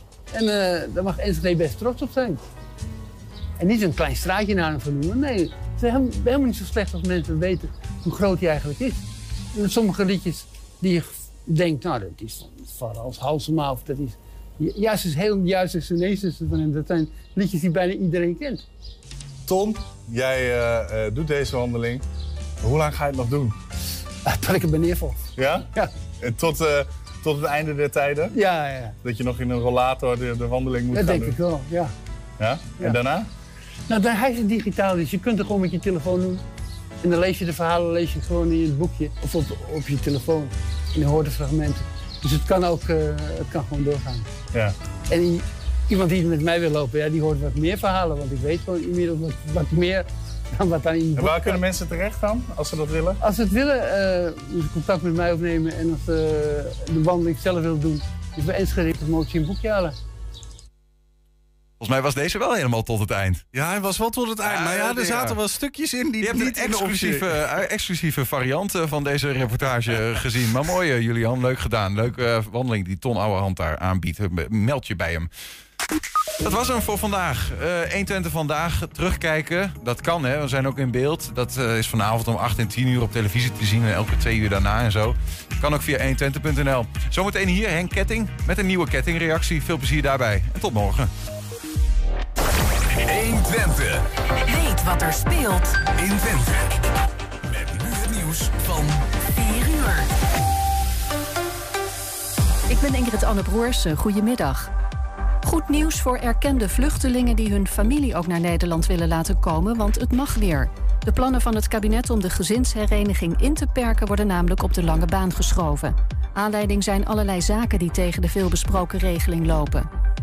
En eh, daar mag Enschede best trots op zijn. En niet een klein straatje naar hem vernoemen. Nee, het is helemaal, helemaal niet zo slecht als mensen weten hoe groot hij eigenlijk is. En sommige liedjes die je denkt, nou dat is van als Halsema of dat is... Juist is heel juist is Chinees van hem. Dat zijn liedjes die bijna iedereen kent. Tom, jij eh, eh, doet deze wandeling. Hoe lang ga je het nog doen? Tot ik er ben neerval. Ja? Ja. En tot, eh, tot het einde der tijden? Ja, ja. Dat je nog in een rollator de, de wandeling moet Dat gaan denk doen? ik wel, ja. Ja? Ja. En daarna? Nou, daar, hij is het digitaal, dus je kunt het gewoon met je telefoon doen. En dan lees je de verhalen lees je gewoon in het boekje of op, op je telefoon. En je hoort de fragmenten. Dus het kan ook eh, het kan gewoon doorgaan. Ja. En iemand die met mij wil lopen, ja, die hoort wat meer verhalen. Want ik weet gewoon inmiddels wat, wat meer dan wat in het En waar kunnen mensen terecht dan, als ze dat willen? Als ze het willen, moeten ze contact met mij opnemen. En als ze de wandeling zelf willen doen, is bij Enschede mogen ze een boekje halen. Volgens mij was deze wel helemaal tot het eind. Ja, hij was wel tot het eind. maar ja, er zaten wel stukjes in die Je hebt niet een exclusieve, eh, exclusieve variant eh, van deze reportage gezien. Maar mooi, eh, Julian. Leuk gedaan. Leuke eh, wandeling die Ton Ouwehand daar aanbiedt. Eh, Meld je bij hem. Dat was hem voor vandaag. Eh 120 vandaag. Terugkijken. Dat kan, hè. We zijn ook in beeld. Dat eh, is vanavond om 8 en 10 uur op televisie te zien. En elke twee uur daarna en zo. Kan ook via 120.nl. Zometeen hier Henk Ketting met een nieuwe kettingreactie. Veel plezier daarbij. En tot morgen. 120. Weet wat er speelt in Twente. Met nu het nieuws van 4 uur. Ik ben Ingrid Anne Broers. Goedemiddag. Goed nieuws voor erkende vluchtelingen die hun familie ook naar Nederland willen laten komen, want het mag weer. De plannen van het kabinet om de gezinshereniging in te perken worden namelijk op de lange baan geschoven. Aanleiding zijn allerlei zaken die tegen de veelbesproken regeling lopen.